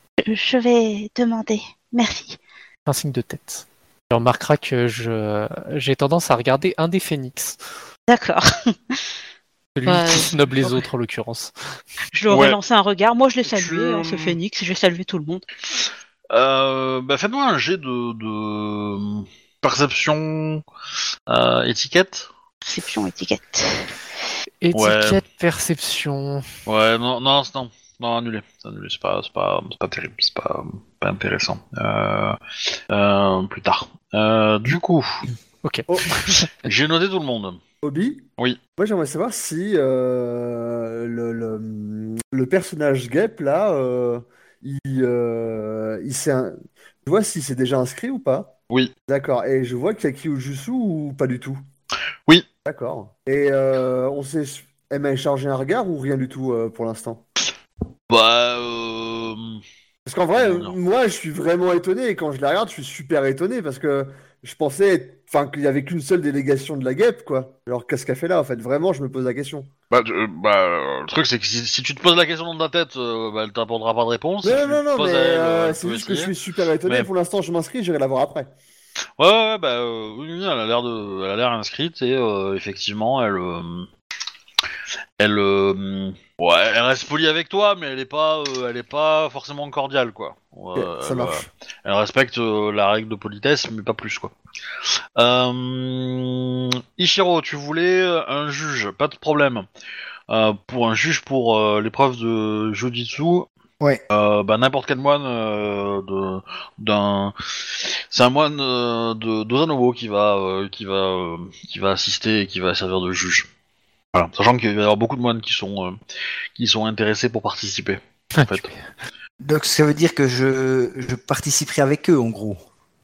Je vais demander. Merci. Un signe de tête. Tu remarqueras que je j'ai tendance à regarder un des phénix, D'accord. celui Ouais. qui snob les autres en l'occurrence. Je leur ai Ouais. lancé un regard. Moi, je l'ai salué, Je- hein, ce phénix. J'ai salué tout le monde. Euh, bah faites-moi un jet de, de perception, euh, étiquette. Perception, étiquette. Étiquette, perception. Ouais, non, non, c'est- non, non, annulé, c'est annulé, c'est pas, c'est pas, c'est pas terrible, c'est pas, pas intéressant. Euh, euh, plus tard. Euh, du coup, Oh, j'ai noté tout le monde. Obi Oui. Moi, j'aimerais savoir si euh, le, le- le personnage Gep, là, euh, il, euh, il s'est. un- Je vois s'il s'est déjà inscrit ou pas. Oui. D'accord. Et je vois qu'il y a Kyojutsu ou pas du tout. Oui. D'accord. Et euh, on s'est. Elle m'a échangé un regard ou rien du tout euh, pour l'instant Bah, euh, Parce qu'en vrai, euh, Non. moi, je suis vraiment étonné. Et quand je la regarde, je suis super étonné parce que je pensais être- enfin, qu'il n'y avait qu'une seule délégation de la Gep, quoi. Alors, qu'est-ce qu'elle fait là, en fait Vraiment, je me pose la question. bah, tu- euh, bah, euh, le truc c'est que si, si tu te poses la question dans ta tête, euh, bah, elle t'apportera pas de réponse. Si Non, tu non, te non, poses mais à elle, euh, euh, elle c'est peut juste que je essayer. suis super étonné. Mais- Pour l'instant, je m'inscris, j'irai la voir après. Ouais, ouais, ouais, bah, euh, oui, oui, elle a l'air de, elle a l'air inscrite et euh, effectivement, elle, euh, elle, euh, ouais, elle reste polie avec toi, mais elle est pas, euh, elle est pas forcément cordiale, quoi. Ouais, Ok, ça elle, marche. euh, elle respecte euh, la règle de politesse, mais pas plus, quoi. Euh, Ichiro, tu voulais euh, un juge, pas de problème. Euh, pour un juge pour euh, l'épreuve de Jujitsu, Ouais. euh, bah, n'importe quel moine euh, de- d'un c'est un moine euh, de d'Ozanovo qui va euh, qui va euh, qui va assister et qui va servir de juge. Voilà, sachant qu'il va y avoir beaucoup de moines qui sont euh, qui sont intéressés pour participer. En fait. Donc ça veut dire que je, je participerai avec eux en gros.